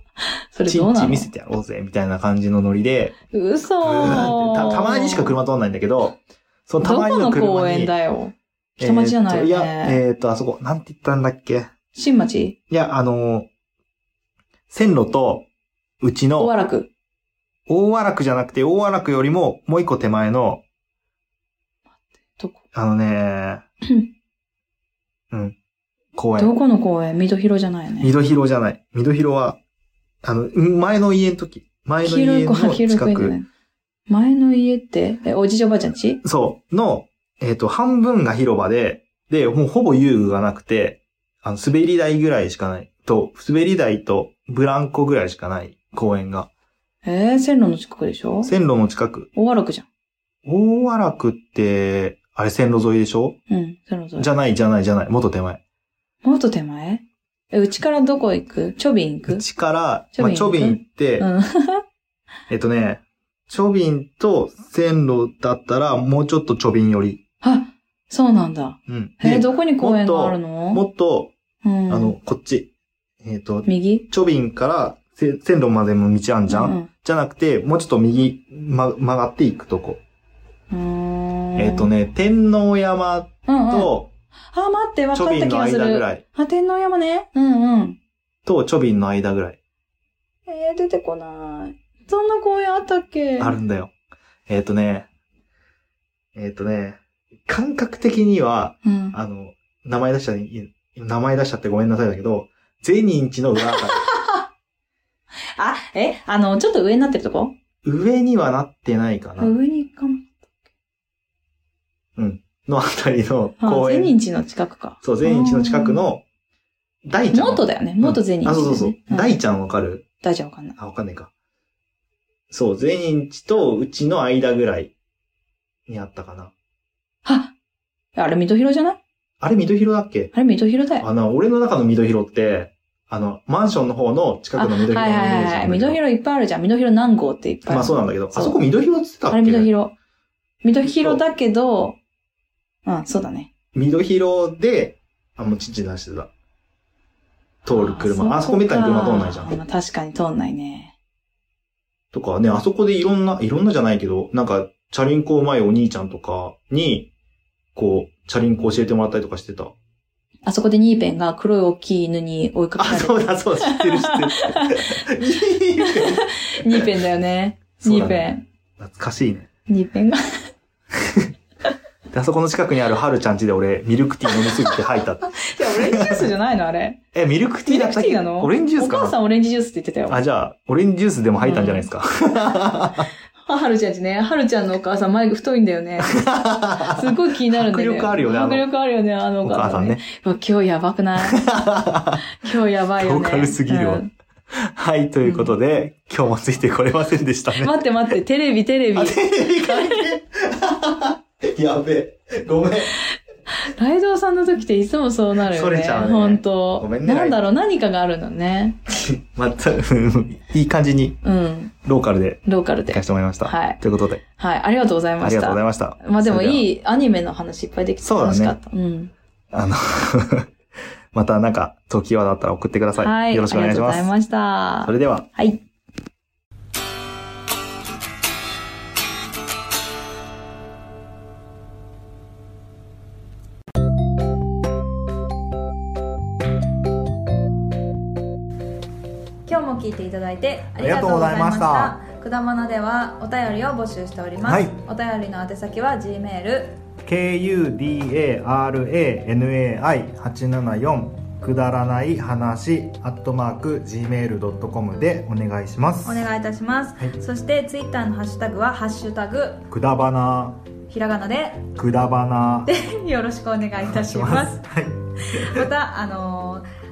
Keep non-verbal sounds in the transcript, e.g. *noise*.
それチどうンチなンの見せてやろうぜ、みたいな感じのノリで、 *laughs* 嘘ブーンってたたまにしか車通んないんだけど、そのたまにのどこの公車に。園だよ。下町じゃないよねえーっといや、えーっと、あそこ、なんて言ったんだっけ新町いや、あのー線路と、うち大の、原区。大和楽じゃなくて、大和楽よりも、もう一個手前の、どこあの *clears throat* ねうん、公ど園。この公園ミドヒロじゃないよミね。ドヒロじゃない。ミドヒロは、あの、うん前の家の時。前の黄色家いの子は黄色近い子じゃなく。い。前の家って、え、おじいちゃんおばあちゃんちそう。の、えっ、と、半分が広場で、で、もうほぼ遊具がなくて、あの、滑り台ぐらいしかない。と、滑り台とブランコぐらいしかない公園が。えー、線路の近くでしょ線路の近く。大原区じゃ大和楽って、あれ線路沿いでしょん。うん、線路沿いじ。ゃないじゃないじゃない。元手前。もっと手前え、うちからどこ行くチョビン行うくちから、チョまあ、ビンちょびん行って、うん。 *laughs* えっとね、ちょびんと線路だったら、もうちょっとちょびん寄り。あ、そうなんだ。うん。えで、どこに公園があるのもっと、うん、あの、、こっち。えっ、と、右ちょびんからせ線路までの道あんじゃん、うんじゃなくて、もうちょっと右、ま、曲がっていくとこ。うん。うーんえっ、と。ね、天王山うんうん。と、あ、待って、分ちかょっびたん気のがす間ぐらる。い。あ、天皇山ね。うんうん。と、ちょびんの間ぐらい。えー、出てこない。そんな公園あったっけあるんだよ。えっ、とね、えっ、とね、感覚的には、うん。あの、名前出したらいい、名前出したってごめんなさいだけど、ゼニンチの裏あ *laughs* たり。あ、え、あの、ちょっと上になってるとこ上にはなってないかな。上にかも。のあたりのあ、公ゼ園。ニンチの近くか。そう、ゼニンチの近くの、大ちゃん。元だよね。元ゼニンチ、あ、そうそうそう。大ちちゃんわかるゃん。大ちゃんわかんない。あ、わかんないか。そう、ゼニンチとうちの間ぐらいにあったかな。はあれ、ミドヒロじゃないあれ、緑広だっけあれ、ミドヒロだよ。あの、俺の中の緑広って、あの、マンションの方の近くの緑広のはイいメはーいジなは。いんだけミどドヒロいっぱいあるじゃん。ミドヒロ何号っていっぱいある。まあそうなんだけど、そうあそこ緑広って言ってたっあけれ、ミドヒロ。ミドヒロだけど、うん、そうだね。緑広で、あ、もう父出してた。通る車。あそこめったに車通んないじゃんあ。まあ確かに通んないね。とかね、あそこでいろんな、いろんなじゃないけど、なんか、チャリンコうまいお兄ちゃんとかに、こう、チャリンコ教えてもらったりとかしてた。あそこでニーペンが黒い大きい犬に追いかけら *laughs* あ、れてそうだ、そうだ、知ってる、知って *laughs* る。ニーペンだよね。そうニだーペねン。懐かしいね。ニーペンが。で、あそこの近くにあるはるちゃん家で俺、ミルクティー飲みすぎて吐いたって。いや、オレンジジュースじゃないのあれ。 *laughs* え、ミルクティーだったっけミルクティーなのオレンジジューおスか母なさんオレンジジュースって言ってたよ。あ、じゃあ、オレンジジュースでも吐いたんじゃないですか。ははるちゃんちね。はるちゃんのお母さん、マイク太いんだ *laughs* よね。すごい気になるんだよね。迫力あるよねあの迫力あるよね、あのお母さんね。。うわ今日やば *laughs* くない今日やばいよロね。ーカルすぎるわうんはい、ということで、今日もついてこれませんでしたね。待って待って、テレビテレビあ、。テレビ関係 *laughs* やべえ。ごめん。ライドウさんの時っていつもそうなるよね。それちゃうね本当ごめんねなんだろう、何かがあるのね。また、うんいい感じにうん。ローカルでローカル行でか。せてもらいました。はいということで、はい、ありがとうございあまりしがとうた。ございまました。あでもい。いいアニメの話いっぱいできてそうだ楽ねしかった。うん。あの、 *laughs* またなんか、時はだったら送ってください。はい。よろしくお願いしまあす。りがとうございました。それでは。はい。今日も聞いていただいてありがとうございました。あくだまなではお便りを募集しております。はいお便りの宛先は G メール kudaranai874 くだらない話アットマーク gmail.com でお願いしますお願いいたします。はいそしてツイッターのハッシュタグはハッシュタグくだばなひらがなでくだばなよろしくお願いいたします。はいまたあのー